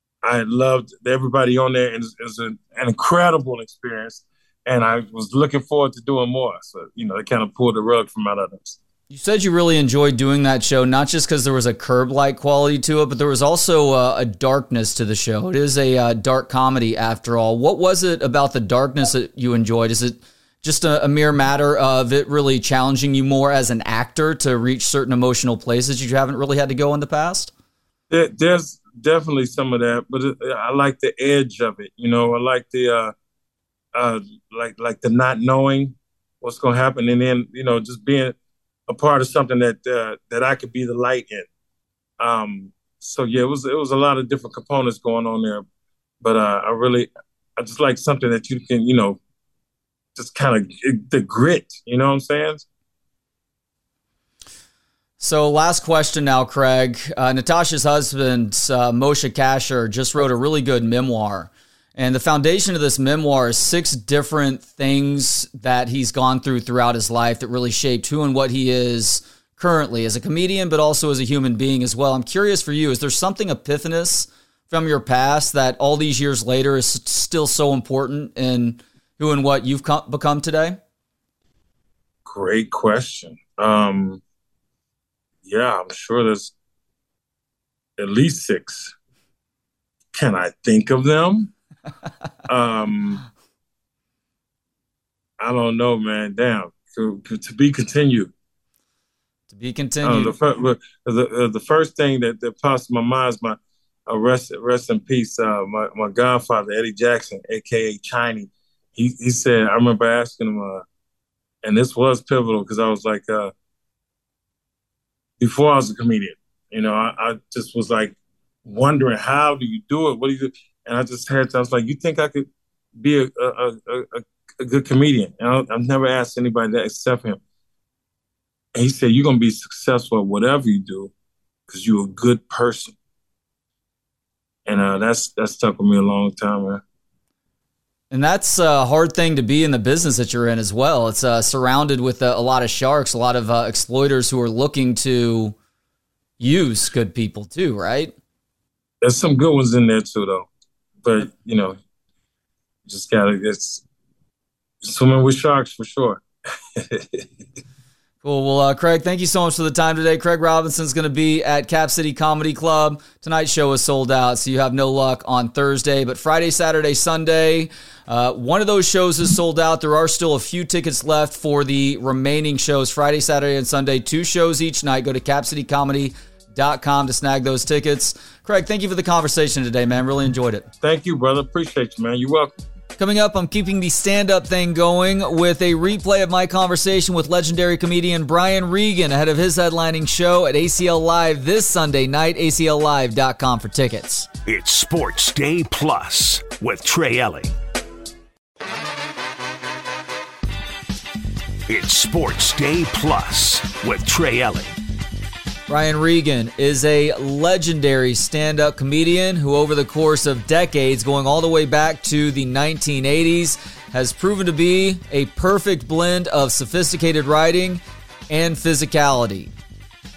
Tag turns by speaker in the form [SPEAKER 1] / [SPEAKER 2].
[SPEAKER 1] I loved everybody on there and it was an, an incredible experience. And I was looking forward to doing more. So, you know, they kind of pulled the rug from out of us.
[SPEAKER 2] You said you really enjoyed doing that show, not just because there was a curb-like quality to it, but there was also uh, a darkness to the show. It is a uh, dark comedy, after all. What was it about the darkness that you enjoyed? Is it just a, a mere matter of it really challenging you more as an actor to reach certain emotional places you haven't really had to go in the past?
[SPEAKER 1] There, there's definitely some of that, but I like the edge of it. You know, I like the uh, uh, like like the not knowing what's going to happen, and then you know just being a part of something that uh, that I could be the light in. Um, so yeah, it was it was a lot of different components going on there, but uh, I really I just like something that you can you know just kind of the grit. You know what I'm saying?
[SPEAKER 2] So, last question now, Craig. Uh, Natasha's husband, uh, Moshe Kasher, just wrote a really good memoir. And the foundation of this memoir is six different things that he's gone through throughout his life that really shaped who and what he is currently as a comedian, but also as a human being as well. I'm curious for you, is there something epiphanous from your past that all these years later is still so important in who and what you've become today?
[SPEAKER 1] Great question. Um, yeah, I'm sure there's at least six. Can I think of them? um, I don't know, man. Damn, to, to be continued.
[SPEAKER 2] To be continued.
[SPEAKER 1] Uh, the, first, the, uh, the first thing that, that pops in my mind is my uh, rest rest in peace. Uh, my my godfather Eddie Jackson, aka Chiney. He he said I remember asking him, uh, and this was pivotal because I was like, uh, before I was a comedian, you know, I, I, just was like wondering how do you do it? What do you do? And I just had I was like, you think I could be a a, a, a good comedian? And I, I've never asked anybody that except him. And he said, You're going to be successful at whatever you do because you're a good person. And uh, that's that stuck with me a long time, man.
[SPEAKER 2] And that's a hard thing to be in the business that you're in as well. It's uh, surrounded with a, a, lot of sharks, a lot of uh, exploiters who are looking to use good people too, right?
[SPEAKER 1] There's some good ones in there too, though. But you know, just gotta it's swimming with sharks for sure.
[SPEAKER 2] Cool. Well, uh, Craig, thank you so much for the time today. Craig Robinson's going to be at Cap City Comedy Club. Tonight's show is sold out, so you have no luck on Thursday. But Friday, Saturday, Sunday, uh, one of those shows is sold out. There are still a few tickets left for the remaining shows Friday, Saturday, and Sunday. Two shows each night. Go to capcitycomedy.com to snag those tickets. Craig, thank you for the conversation today, man. Really enjoyed it.
[SPEAKER 1] Thank you, brother. Appreciate you, man. You're welcome.
[SPEAKER 2] Coming up, I'm keeping the stand up thing going with a replay of my conversation with legendary comedian Brian Regan ahead of his headlining show at ACL Live this Sunday night. ACLLive.com for tickets.
[SPEAKER 3] It's Sports Day Plus with Trey Elling. It's Sports Day Plus with Trey Elling.
[SPEAKER 2] Brian Regan is a legendary stand up comedian who, over the course of decades, going all the way back to the 1980s, has proven to be a perfect blend of sophisticated writing and physicality.